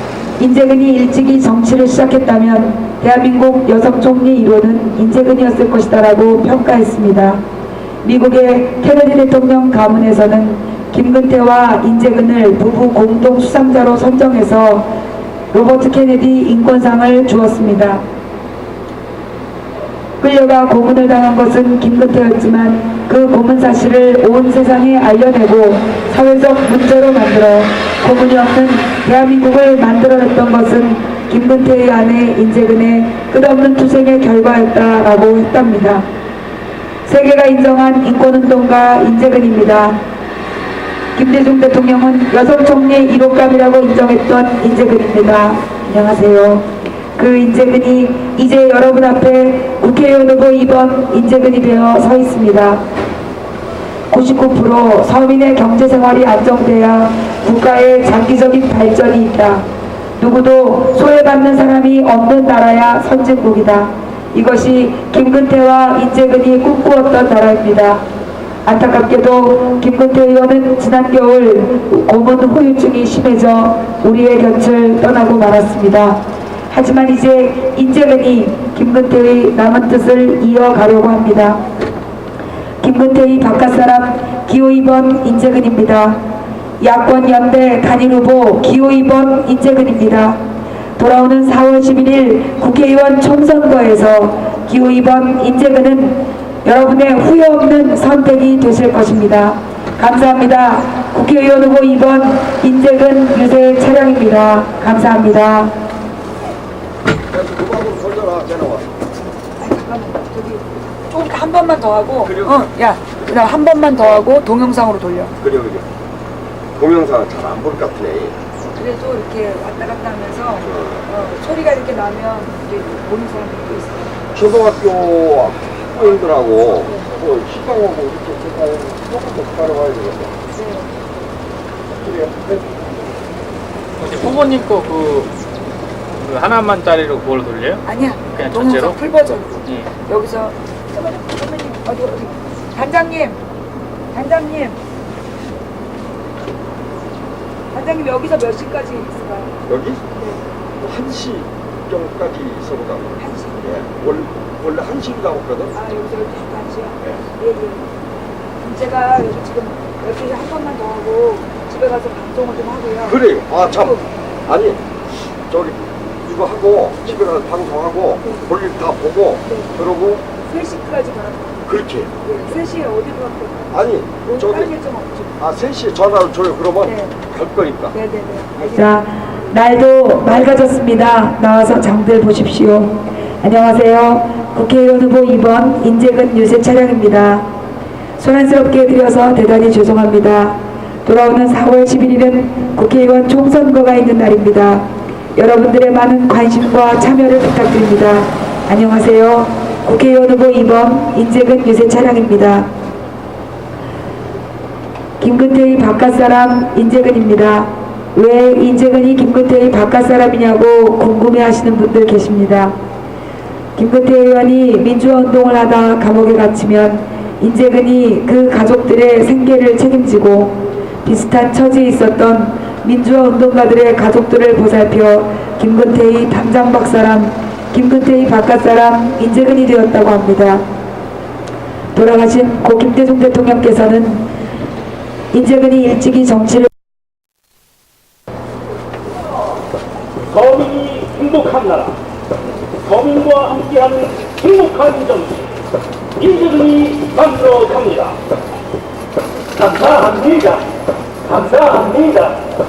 인재근이 일찍이 정치를 시작했다면 대한민국 여성 총리 1호는 인재근이었을 것이다라고 평가했습니다. 미국의 케네디 대통령 가문에서는 김근태와 인재근을 부부 공동 수상자로 선정해서 로버트 케네디 인권상을 주었습니다. 끌려가 고문을 당한 것은 김근태였지만 그 고문 사실을 온 세상에 알려내고 사회적 문제로 만들어 고문이 없는 대한민국을 만들어냈던 것은 김근태의 아내 인재근의 끝없는 투쟁의 결과였다라고 했답니다. 세계가 인정한 인권운동가 인재근입니다. 김대중 대통령은 여성 총리 1호감이라고 인정했던 인재근입니다. 안녕하세요. 그 인재근이 이제 여러분 앞에 국회의원 후보 2번 인재근이 되어 서 있습니다. 99% 서민의 경제생활이 안정돼야 국가의 장기적인 발전이 있다. 누구도 소외받는 사람이 없는 나라야 선진국이다. 이것이 김근태와 인재근이 꿈꾸었던 나라입니다. 안타깝게도 김근태 의원은 지난 겨울 고문 후유증이 심해져 우리의 곁을 떠나고 말았습니다. 하지만 이제 인재근이 김근태의 남은 뜻을 이어가려고 합니다. 김근태의 바깥사람 기호 2번 인재근입니다. 야권 연대 단일 후보 기호 2번 인재근입니다. 돌아오는 4월 11일 국회의원 총선거에서 기호 2번 인재근은 여러분의 후회 없는 선택이 되실 것입니다. 감사합니다. 국회의원 후보 2번 인재근 유세 차량입니다. 감사합니다. 한 번만 더 하고? 어, 야, 그다음 한 번만 더 하고 동영상으로 돌려. 그래 그래 동영상 잘 안 볼 것 같네 그래도 이렇게 왔다 갔다 하면서 어, 소리가 이렇게 나면 이제 보는 사람들도 있어요. 초등학교 학부모님들하고 뭐 식당하고 이렇게 제가 조금 더 따라와야 되겠다 그래요 혹시 후보님 거 그, 그 하나만짜리로 그걸 돌려요? 아니야, 그냥 동영상 전체로? 풀 버전으로. 예. 여기서 선배님, 선배님 어디 어디 단장님, 단장님, 단장님 여기서 몇 시까지 있을까요? 여기? 한 시경까지 있어보다 한 시. 예. 원, 원래 한 시인가 없거든 아 여기서 12시부터 한 시요? 예. 예, 예. 그럼 제가 여기 지금 12시 한 번만 더 하고 집에 가서 방송을 좀 하고요. 그래요 아참 아니 저기 이거 하고 집에 가서 방송하고 볼일 다 보고 네. 그러고 3시까지 가라고. 그렇게 예, 3시에 어디로 갈까요? 아니 저기 좀 없죠. 아 3시에 전화를 줘요 그러면 네. 갈 거니까 네네네. 자, 날도 맑아졌습니다. 나와서 장들 보십시오. 안녕하세요. 국회의원 후보 2번 인재근 유세 차량입니다. 소란스럽게 드려서 대단히 죄송합니다. 돌아오는 4월 11일은 국회의원 총선거가 있는 날입니다. 여러분들의 많은 관심과 참여를 부탁드립니다. 안녕하세요. 국회의원 후보 2번 인재근 유세 차량입니다. 김근태의 바깥사람 인재근입니다. 왜 인재근이 김근태의 바깥사람이냐고 궁금해하시는 분들 계십니다. 김근태 의원이 민주화 운동을 하다 감옥에 갇히면 인재근이 그 가족들의 생계를 책임지고 비슷한 처지에 있었던 민주화 운동가들의 가족들을 보살펴 김근태의 담장 박사람, 김근태의 바깥사람 인재근이 되었다고 합니다. 돌아가신 고 김대중 대통령께서는 인재근이 일찍이 정치를 서민이 행복한 나라, 서민과 함께하는 행복한 정치, 인재들이 만들어 갑니다. 감사합니다. 감사합니다.